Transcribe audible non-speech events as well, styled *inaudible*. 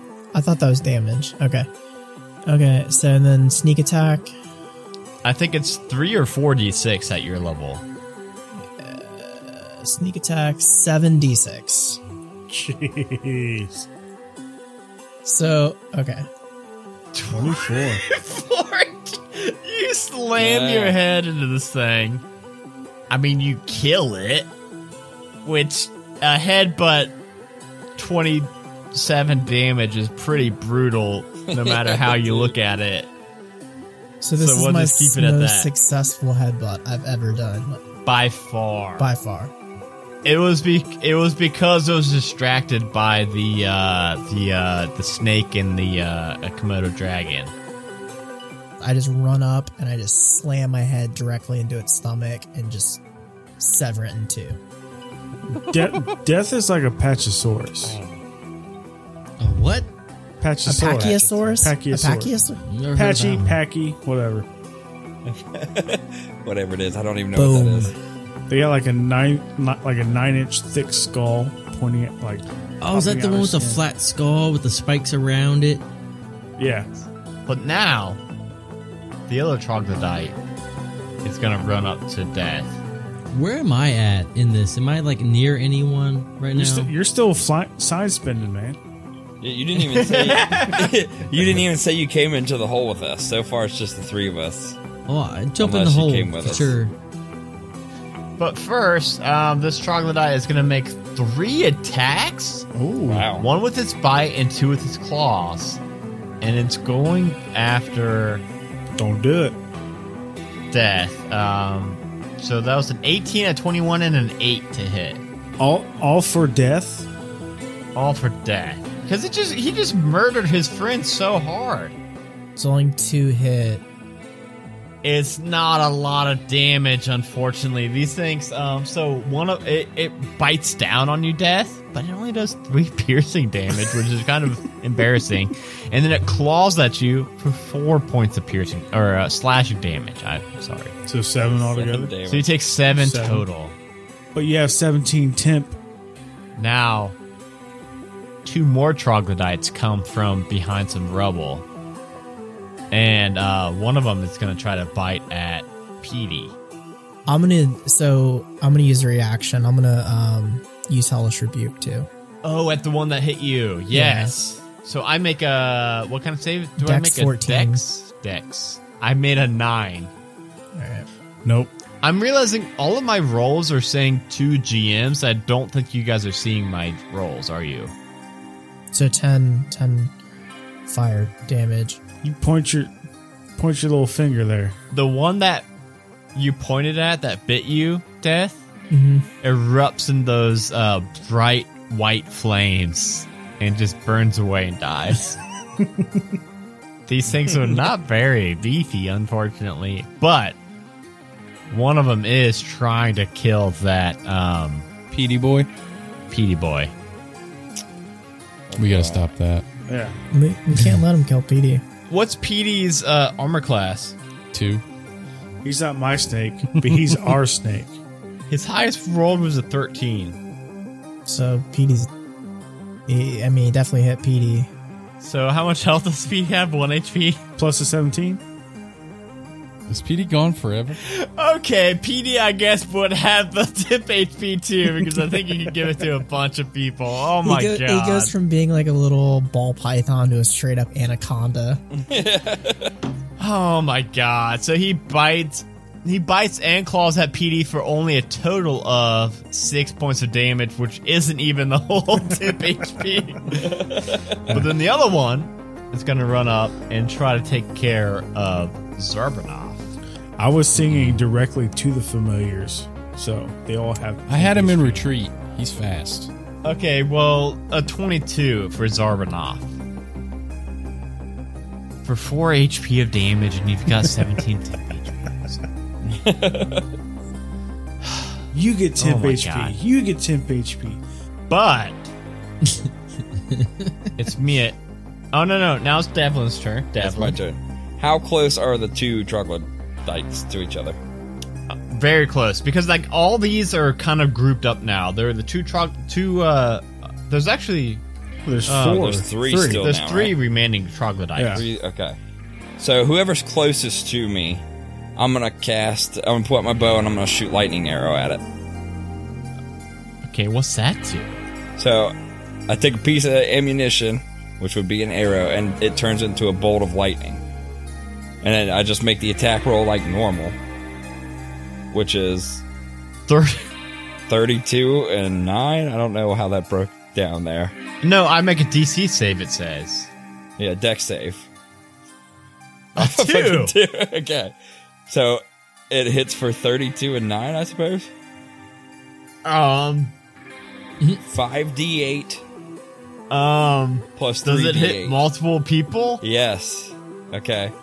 I thought that was damage. Okay. Okay. So and then sneak attack. I think it's three or four d six at your level. Sneak attack 7d6. Jeez. So, okay. 24. Fork, you slam your head into this thing. I mean, you kill it, which a headbutt 27 damage is pretty brutal, no matter how you look at it. So this So is we'll my just keep it at most that. successful headbutt I've ever done By far, by far. it was be it was because I was distracted by the uh, the uh, the snake and the uh, a Komodo dragon. I just run up and I just slam my head directly into its stomach and just sever it in two. De- death is like a pachyosaurus. A Oh, what? A Pachyosaurus. pachyosaurus? A Pachyosaurus. pachyosaur- Never heard of Pachy, that one. packy, whatever. Whatever it is, I don't even know Boom. what that is. They got like a nine, ni- like a nine-inch thick skull, pointing at like. Oh, is that the one with the flat skull with the spikes around it? Yeah, But now, the other troglodyte is gonna run up to death. Where am I at in this? Am I like near anyone right now? you're, st- you're still fly- side spinning, man. You you didn't even say *laughs* you didn't even say you came into the hole with us. So far, it's just the three of us. oh, I jump in the Unless you hole. came with for us. Sure. But first, um, this troglodyte is gonna make three attacks. Wow. One with its bite and two with its claws. And it's going after Don't do it. death. Um, so that was an 18, a 21, and an 8 to hit. All, all for death. All for death. Because it just he just murdered his friend so hard. It's only two hit. It's not a lot of damage, unfortunately. These things, um, so one of it, it bites down on you, death, but it only does three *laughs* piercing damage, which is kind *laughs* of embarrassing. And then it claws at you for four points of piercing or uh, slashing damage. I'm sorry. So seven altogether. So you take seven, Seven. total. But you have seventeen temp. Now, two more troglodytes come from behind some rubble, and uh, one of them is going to try to bite at Petey. I'm gonna so I'm gonna use a reaction. I'm gonna um use Hellish Rebuke too. Oh, at the one that hit you. Yes. So I make a what kind of save? Do I Dex make 14. a dex? Dex. I made a nine. Alright. Nope. I'm realizing all of my rolls are saying two GMs. I don't think you guys are seeing my rolls, are you? So 10, 10 fire damage. You point your, point your little finger there. The one that you pointed at that bit you, Death, Mhm. erupts in those uh, bright white flames and just burns away and dies. These things are not very beefy, unfortunately, but one of them is trying to kill that um, PD boy. Petey boy. We gotta stop that. Yeah. We, we can't let him kill PD. What's Petey's uh, armor class? Two. He's not my snake, but he's our snake. His highest rolled was a 13. So PD's. He, I mean, he definitely hit PD. So how much health does Petey have? 1 HP? Plus a seventeen. Is PD gone forever? Okay, PD, I guess, would have the *laughs* tip HP too because I think you can give it to a bunch of people. Oh my he, go- god! he goes from being like a little ball python to a straight up anaconda. oh my god! So he bites, he bites and claws at PD for only a total of six points of damage, which isn't even the *laughs* whole tip HP. but then the other one is going to run up and try to take care of Zerbanov. I was singing directly to the familiars, so they all have. I had him in retreat. He's fast. Okay, well, a 22 for Zarbanoff. For 4 HP of damage, and you've got *laughs* 17 temp HP. So- You get temp Oh my HP. God. You get temp HP. But. it's me. At, oh, no, no. Now it's Devlin's turn. That's my Devlin. turn. How close are the two troglodytes to each other? Very close. Because, like, all these are kind of grouped up now. There are the two. Tro- two uh, there's actually. There's Oh, four. there's three still. There's now, three right? remaining troglodytes. Yeah. Three- Okay. So whoever's closest to me, I'm gonna cast. I'm gonna pull out my bow and I'm gonna shoot lightning arrow at it. Okay, what's that to? So I take a piece of ammunition which would be an arrow, and it turns into a bolt of lightning. And then I just make the attack roll like normal, which is Third. 32 and 9. I don't know how that broke down there. *laughs* No, I make a DC save. It *laughs* says Yeah, deck save. a *laughs* two. Two. okay. So it hits for 32 and 9, I suppose. Um, 5d8 um, plus 3d8. does it hit multiple people? Yes. Okay.